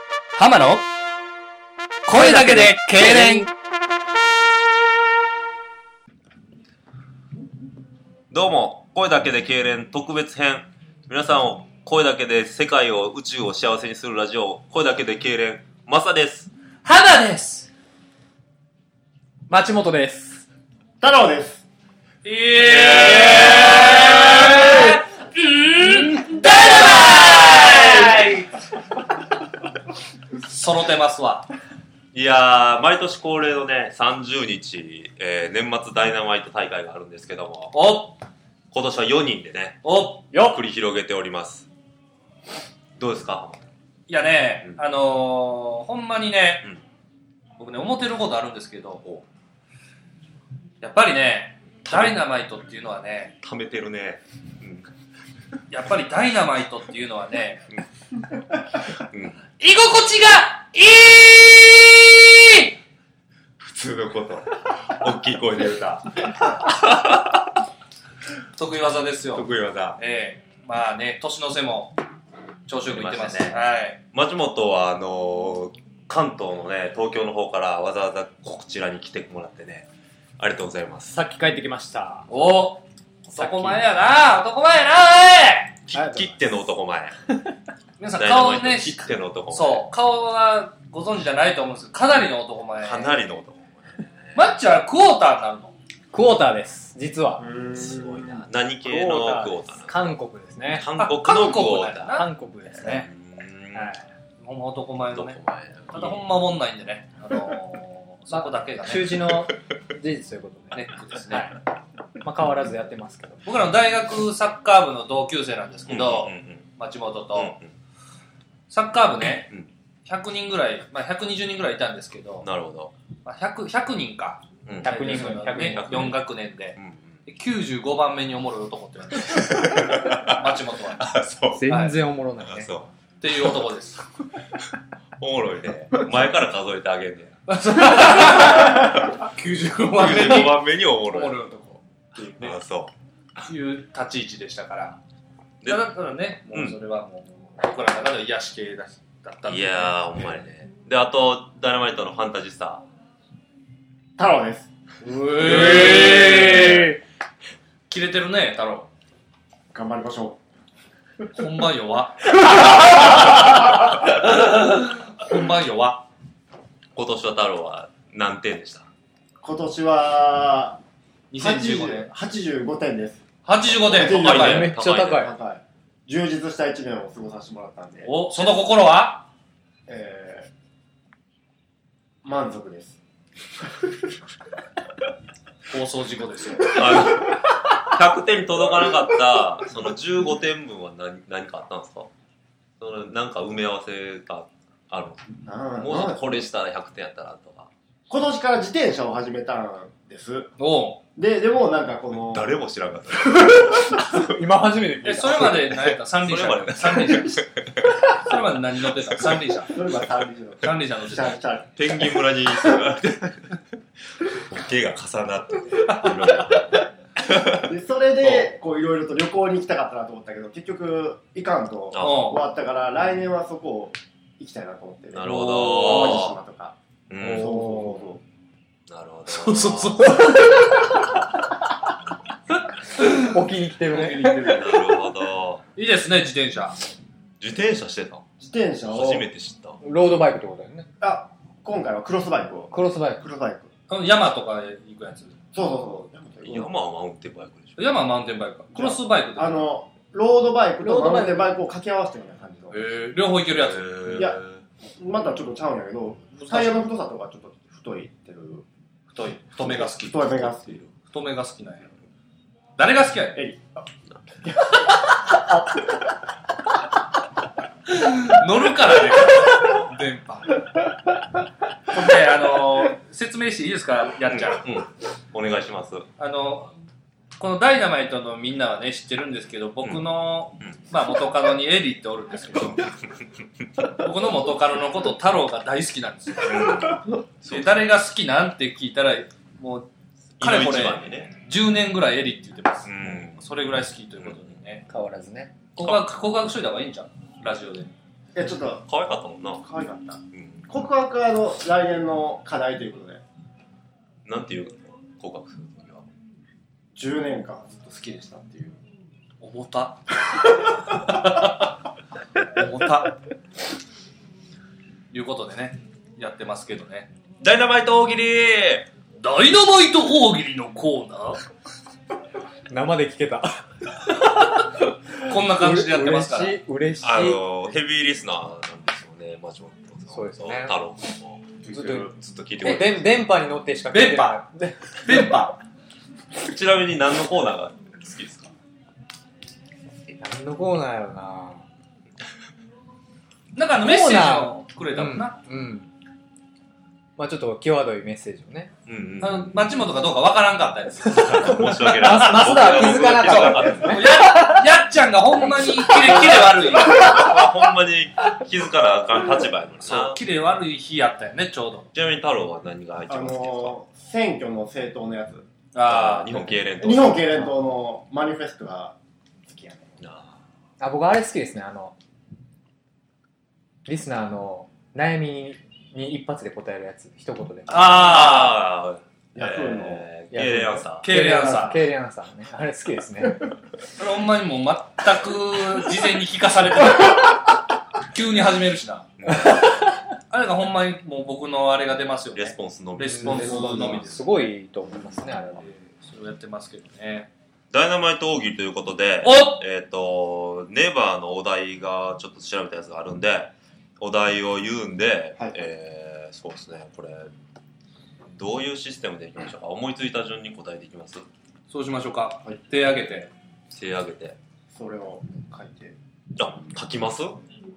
浜野声だけで痙攣どうも、声だけで痙攣特別編。皆さんを声だけで世界を宇宙を幸せにするラジオ、声だけで痙攣マサです。浜です町本です太郎です。イエーイダイナマイト揃ってますわ。いやー、毎年恒例のね、30日、えー、年末ダイナマイト大会があるんですけども、お今年は4人でね、およ繰り広げております。どうですかいやねう、んあのー、ほんまにね、うん僕ね、思ってることあるんですけど、おやっぱりね、ダイナマイトっていうのはね、溜めてるね。うんやっぱりダイナマイトっていうのはね、うんうん居心地がいい普通のこと。大きい声で歌。得意技ですよ。得意技。ええまあね、年の瀬も調子よくいってます。出ましたはい。町本は、あのー関東のね、東京の方からわざわざこちらに来てもらってね、ありがとうございます。さっき帰ってきました。おさっき男前やな男前やなおいき切っての男前。皆さんダイナ顔マイトね、切っての男前。そう、顔はご存知じゃないと思うんですけど、かなりの男前。かなりの男マッチはクォーターになるのクォーターです、実は。前。すごいな。何系のクォータですー韓国ですね。なのあ韓国の韓ク国ォなんーだタ韓国ですー。ね。うーんはい。ほんま男前の男ね前。。ただほんまもんないんでね、あ のー、そこだけがね、習字の事実ということで ネね。ックですね。はい。まあ変わらずやってますけど。僕らの大学サッカー部の同級生なんですけどうん、うんうん町本うんと、サッカー部ねうん、 100人ぐらい、まあ120人ぐらいいたんですけうどん、なるほど。まあ100、100人か。うん100人ぐらいね100人4学年でう。んうんで95番目におもろい男って言われ てます。町本は。あ、そう。全然おもろないあ、ね。そう。っていう男 です。おもろいね。前から数えてあげんねや。 95番目95に番目におもおろもい。ろい男っていうねあ、、そいう立ち位置でしたから。う。でだからね、もうそれはもう、僕らの中では癒し系だしだったんで。いやー、ほんまにね。で、あと、ダイナマイトのファンタジスタ。太郎です。うえー。え切れてるね、太郎。頑張りましょ本番弱。本番弱。今年は太郎は何点でしたう。今年は、 2015年。 85点です。 85点。 85高いねめっちゃ高い。はい、充実した1年を過ごさせてもらったんで、お、その心はえー、満足です。放送事故ですよ。 あの、100点届かなかった、その15点分は何何かあったんですかその、なんか埋め合わせがあるなのんもうちょなっんとこれしたら100点やったらとか。今年から自転車を始めたんです。おうで、でもなんかこの、誰も知らんかった。今初めてえ、それまで何やった三輪それま車。で三輪車。それまで何乗ってた三輪車。それが単純のシ三輪車乗ってたャ。ンシャン。ペンギン村に住まれて、ボケが重なってね、いろいろで、それで、こういろいろと旅行に行きたかったなと思ったけど、結局、いかんとおう終わったから、来年はそこを行きたいなと思って、ね、なるほ淡路ど。島とか。うん、そうなそうるほど。そうおそそうそう。置きに来てるね。なるほど。いいですね、自転車。自転車してたうそう。自転車を、初めて知った。ロードバイクってことだよね。あ、今回はクロスバイクを。クロスバイク。クロスバイク。あの山とかへ行くやつ。そうそうそう。山はマウンテンバイクでしょ。山はマウンテンバイクか。クロスバイクで。あの、ロードバイクローとドバイクマウンテンバイクを掛け合わせたような感じのえ。ー両方行けるやつ。ついやまたちょっとちゃうんやけど、タイヤの太さとかちょっと太いってる。太い。太めが好き。太めが好き。太めが好きなんや。誰が好きやねん。えい。 乗るからね、電波。ほんで、あの、説明していいですか、やっちゃん。うん、お願いします。あの、このダイナマイトのみんなはね、知ってるんですけど、僕の、うんまあ、元カノにエリーっておるんですけど、僕の元カノのこと、太郎が大好きなんですよ。そうで誰が好きなんって聞いたら、もう、かれこれ一番でね。 10年ぐらいエリーって言ってますう。ん。それぐらい好きということでね。変わらずね。告白、告白しといた方がいいんじゃんラジオで。やちょっと可愛かったもんな。可愛かったうん。告白はあの来年の課題ということでなんていうの告白するときは。 10年間ずっと好きでしたっていう重た重たいうことでねやってますけどねダイナマイト大喜利ダイナマイト大喜利のコーナー生で聞 けた。こんな感じでやってますから嬉しい、嬉しい。あの、ヘビーリスナーなんですよね、マジョンさんそうですね太郎君も。ずっとずっと聞いてもらってで電波に乗ってしか聞いてない。電電波ます。ちなみに何のコーナーが好きですか何のコーナーやろななんかあのメッセージをくれたもんな、うん。うんまあちょっと際どいメッセージをね。うんうん。あの町本かどうかわからんかった やつや申し訳ない。マスマスダは気づかなかったですね。やっちゃんがほん まにキレキレ悪いあほんまに気づかなあかん立場やもんな。ちそうなキレ悪い日やったよねちょうどみに太郎は何が一あ番好きですか、のー、選挙の政党のやつああーあ日本経連と。日本経連党のマニフェストが好きやねああ、僕あれ好きですね。あの、リスナーの悩みに一発で答えるやつ。一言で。ああー。ヤフーの、えー、経連アンサー経理アンサーケイレアンサーね。あれ好きですね。それほんまにもう全く事前に聞かされてない急に始めるしなあれがほんまにもう僕のあれが出ますよー。ねレスポンスのみレ。スポンスのみですすごいと思いますね、あれは。それをやってますけどねダイナマイト奥義ということで、おえっ、と、ネバーのお題がちょっと調べたやつがあるんで、お題を言うんで、はいえー、そうですね、これ、どういうシステムでいきましょうか思いついた順に答えていきますそうしましょうか、はい手挙げて手挙げて。それを書いてあ、書きます